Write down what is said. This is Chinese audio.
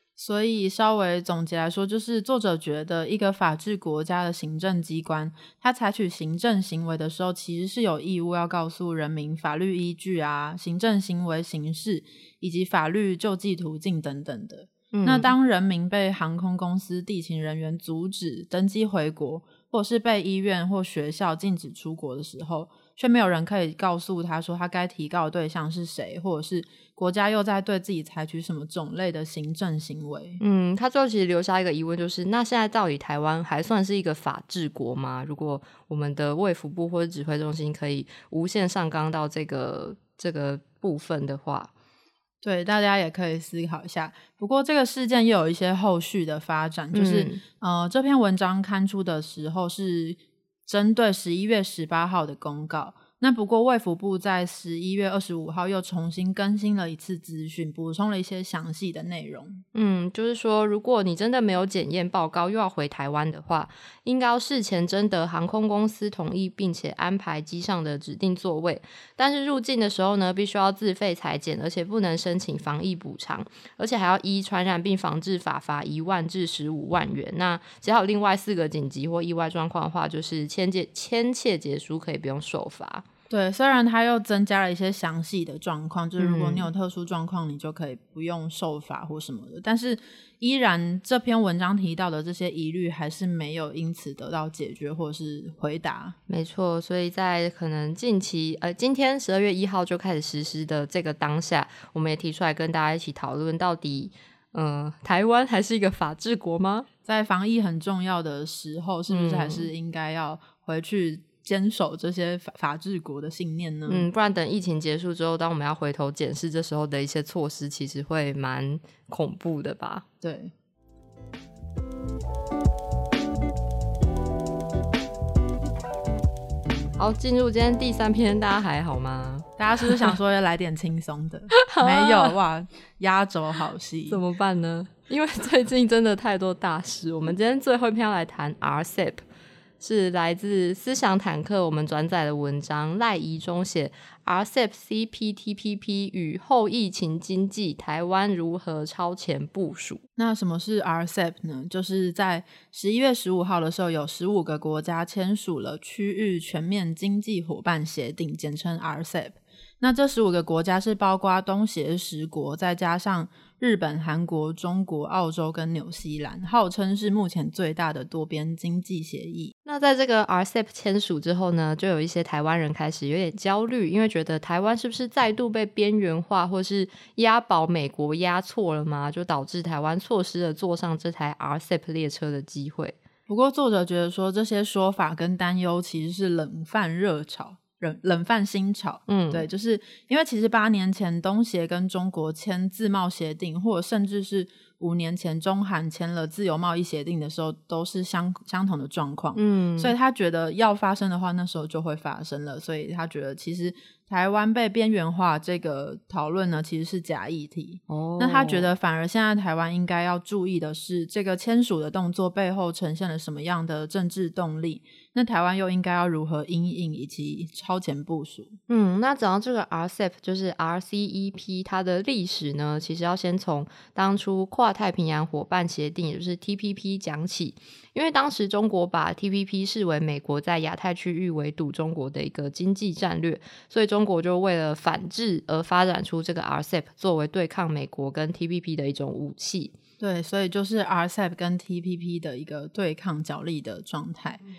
所以稍微总结来说，就是作者觉得一个法治国家的行政机关，它采取行政行为的时候，其实是有义务要告诉人民法律依据啊、行政行为形式以及法律救济途径等等的。那当人民被航空公司地勤人员阻止登机回国，或是被医院或学校禁止出国的时候，却没有人可以告诉他说他该提告的对象是谁，或者是国家又在对自己采取什么种类的行政行为。嗯，他最后其实留下一个疑问，就是那现在到底台湾还算是一个法治国吗？如果我们的卫福部或者指挥中心可以无限上纲到这个这个部分的话。对，大家也可以思考一下。不过这个事件又有一些后续的发展，就是呃，这篇文章刊出的时候是针对十一月十八号的公告。那不过，卫福部在十一月二十五号又重新更新了一次资讯，补充了一些详细的内容。嗯，就是说，如果你真的没有检验报告，又要回台湾的话，应该要事前征得航空公司同意，并且安排机上的指定座位。但是入境的时候呢，必须要自费裁剪，而且不能申请防疫补偿，而且还要依传染病防治法罚一万至十五万元。那只要有另外四个紧急或意外状况的话，就是签结签切结束可以不用受罚。对，虽然他又增加了一些详细的状况，就是如果你有特殊状况，你就可以不用受罚或什么的，但是依然这篇文章提到的这些疑虑还是没有因此得到解决或是回答。没错，所以在可能近期，呃，今天十二月一号就开始实施的这个当下，我们也提出来跟大家一起讨论，到底，呃，台湾还是一个法治国吗？在防疫很重要的时候，是不是还是应该要回去？坚守这些法法治国的信念呢？嗯，不然等疫情结束之后，当我们要回头检视这时候的一些措施，其实会蛮恐怖的吧？对。好，进入今天第三篇，大家还好吗？大家是不是想说要来点轻松的？没有哇，压轴好戏，怎么办呢？因为最近真的太多大事。我们今天最后一篇要来谈 RCEP。是来自思想坦克我们转载的文章，赖怡中写 RCEP CPTPP 与后疫情经济，台湾如何超前部署？那什么是 RCEP 呢？就是在十一月十五号的时候，有十五个国家签署了区域全面经济伙伴协定，简称 RCEP。那这十五个国家是包括东协十国，再加上。日本、韩国、中国、澳洲跟纽西兰，号称是目前最大的多边经济协议。那在这个 RCEP 签署之后呢，就有一些台湾人开始有点焦虑，因为觉得台湾是不是再度被边缘化，或是押宝美国押错了吗？就导致台湾错失了坐上这台 RCEP 列车的机会。不过作者觉得说，这些说法跟担忧其实是冷饭热炒。冷冷饭新炒，嗯，对，就是因为其实八年前东协跟中国签自贸协定，或者甚至是五年前中韩签了自由贸易协定的时候，都是相相同的状况，嗯，所以他觉得要发生的话，那时候就会发生了，所以他觉得其实。台湾被边缘化这个讨论呢，其实是假议题。哦，那他觉得反而现在台湾应该要注意的是，这个签署的动作背后呈现了什么样的政治动力？那台湾又应该要如何应应以及超前部署？嗯，那讲到这个 RCEP，就是 RCEP，它的历史呢，其实要先从当初跨太平洋伙伴协定，也就是 TPP 讲起。因为当时中国把 TPP 视为美国在亚太区域围堵中国的一个经济战略，所以中国就为了反制而发展出这个 RCEP 作为对抗美国跟 TPP 的一种武器。对，所以就是 RCEP 跟 TPP 的一个对抗角力的状态。